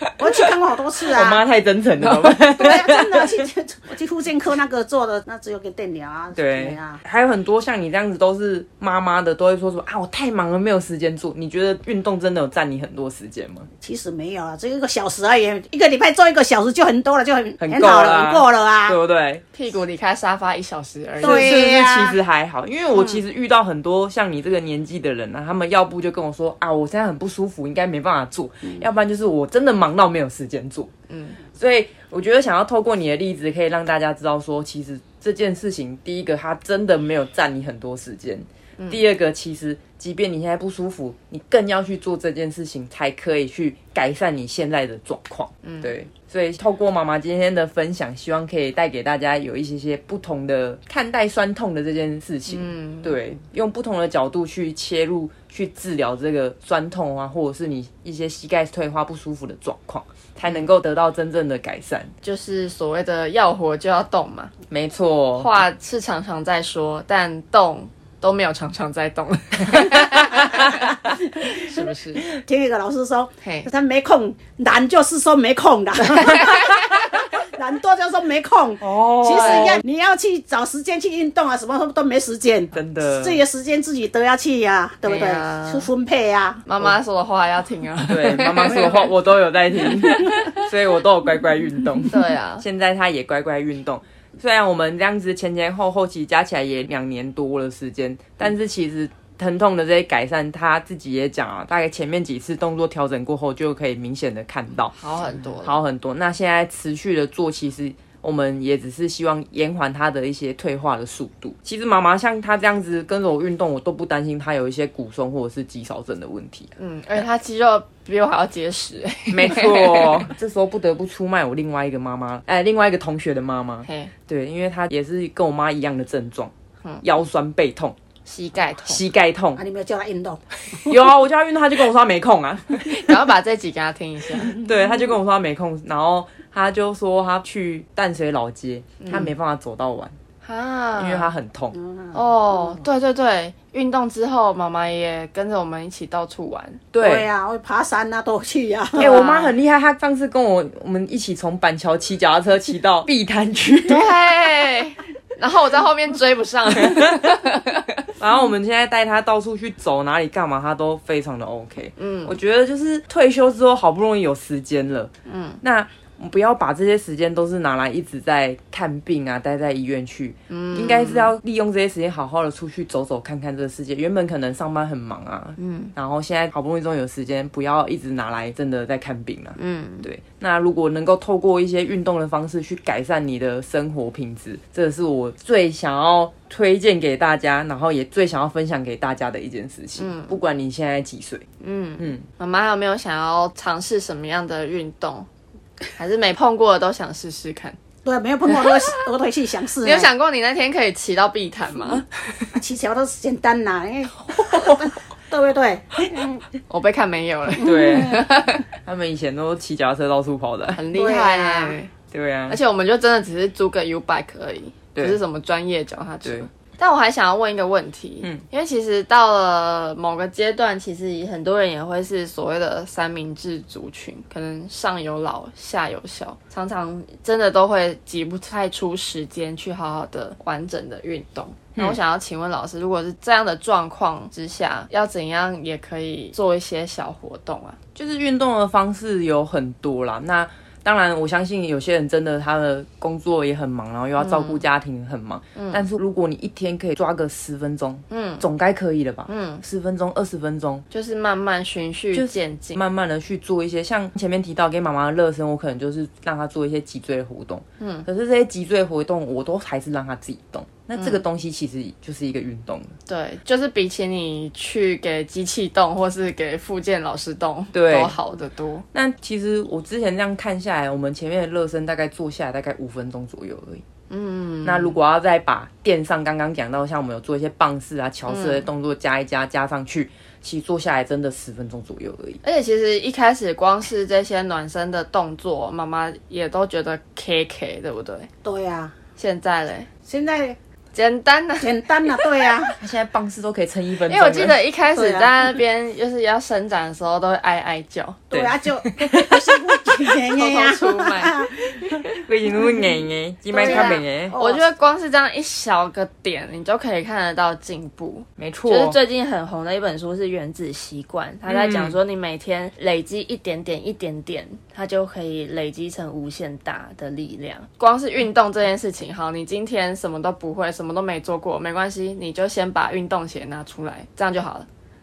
我去看过好多次我啊，妈太真 诚了。对啊，真的去去我去妇健科那个做的，那只有给电疗啊， 对啊，，还有很多像你这样子都是妈妈的，都会说什么啊，我太忙了，没有时间做。你觉得运动真的有占你很多时间吗？其实没有啊，只有一个小时而已，一个礼拜做一个小时就很多了，就很很很够好了了，啊很够了啊对。不对？屁股离开沙发一小时而已。对是不是呀其实还好，因为我其实遇到很多像你这个年纪的人啊，他们要不就跟我说啊，我现在很不舒服，应该没办法做；嗯要不然就是我真的忙到没有时间做。嗯，所以我觉得想要透过你的例子，可以让大家知道说，其实这件事情，第一个它真的没有占你很多时间。嗯第二个，其实即便你现在不舒服，你更要去做这件事情，才可以去改善你现在的状况。嗯，对，所以透过妈妈今天的分享，希望可以带给大家有一些些不同的看待酸痛的这件事情。嗯，对，用不同的角度去切入，去治疗这个酸痛啊，或者是你一些膝盖退化不舒服的状况，才能够得到真正的改善。就是所谓的要活就要动嘛，没错，话是常常在说，但动都没有常常在 动，是不是？听一个老师说嘿，他没空，懒就是说没 空的，懒惰就是说没空。哦其实要你要去找时间去运动啊，什么都没时间。真的自己的时间自己都要去呀、对不对？对啊去分配呀、妈妈说的话要听啊。对妈妈说的话，我都有在听， 所以我都有乖乖运动。 对啊，现在他也乖乖运动。虽然我们这样子前前后后其实加起来也两年多的时间，但是其实疼痛的这些改善，他自己也讲啊，大概前面几次动作调整过后，就可以明显的看到好很多了。好很多。那现在持续的做，其实我们也只是希望延缓他的一些退化的速度。其实妈妈像他这样子跟着我运动，我都不担心他有一些骨松或者是肌少症的问题啊、嗯，而且他肌肉比我还要结实、没错，这时候不得不出卖我另外一个妈妈，哎，另外一个同学的妈妈。嘿，对，因为她也是跟我妈一样的症状，腰酸背痛、膝盖痛，膝盖痛啊，。你没有叫他运动，有啊，我叫她运动，她就跟我说她没空啊。 然后把这集给他听一 下。对，她就跟我说她没空，然后她就说她去淡水老街，她没办法走到晚，啊，因为她很痛。哦，对对对，运动之后，妈妈也跟着我们一起到处玩。对对。呀、我爬山啊都去呀、 哎、我妈很厉害，她上次跟我我们一起从板桥骑脚踏车骑到碧潭区，对，然后我在后面追不上。然后我们现在带她到处去走，哪里干嘛她都非常的 OK。嗯，我觉得就是退休之后好不容易有时间了，嗯，那不要把这些时间都是拿来一直在看病啊，待在医院去，嗯，应该是要利用这些时间好好的出去走走看看这个世界。原本可能上班很忙啊，嗯，然后现在好不容易终于有时间，不要一直拿来真的在看病了、啊， 嗯，对，那如果能够透过一些运动的方式去改善你的生活品质，这是我最想要推荐给大家，然后也最想要分享给大家的一件事情。不管你现在几 岁，嗯妈妈有没有想要尝试什么样的运动？还是没碰过的都想试试看。对，啊没有碰过我都我都去想试、你有想过你那天可以骑到碧潭吗？ 啊骑桥都是简单啦、因为对不对？我被看没有了，对，他们以前都骑脚踏车到处跑的，很厉害对啊欸对啊而，且我们就真的只是租个 U bike 而已，不对是什么专业脚踏车对。但我还想要问一个问题，嗯因为其实到了某个阶段，其实很多人也会是所谓的三明治族群，可能上有老下有小，常常真的都会挤不太出时间去好好的完整的运动。嗯那我想要请问老师，如果是这样的状况之下，要怎样也可以做一些小活动啊？就是运动的方式有很多啦。那当然，我相信有些人真的他的工作也很忙，然后又要照顾家庭很忙。但是如果你一天可以抓个十分钟，嗯总该可以了吧？嗯，十分钟、二十分钟，就是慢慢循序就渐进。慢慢的去做一些，像前面提到给妈妈的热身，我可能就是让她做一些脊椎的活动，嗯，可是这些脊椎活动我都还是让她自己动，那这个东西其实就是一个运动了，对，就是比起你去给机器动或是给复健老师动，对都好得多。那其实我之前这样看下来，我们前面的热身大概做下来大概五分钟左右而已。嗯，那如果要再把垫上刚刚讲到，像我们有做一些棒式啊、桥式的动作加一加、加上去，其实做下来真的十分钟左右而已。而且其实一开始光是这些暖身的动作，妈妈也都觉得 K K，对不对？对呀、现在嘞，现在简单的、简单啦、对呀、他现在棒式都可以撑一 分因钟为了，我记得一开始对在啊那边就是要伸展的时候都会哀哀叫，对啊，就不是不简单哎呀偷偷。出卖。我已经都眼眼，今麦看美眼，哦我觉得光是这样一小个点，你就可以看得到进步。 没错，就是最近很红的一本书是《原子习惯》，他在嗯讲说你每天累积一点点一点点，它就可以累积成无限大的力量。光是运动这件事情，好，你今天什么都不会，什么都没做过，没关系，你就先把运动鞋拿出来，这样就好了。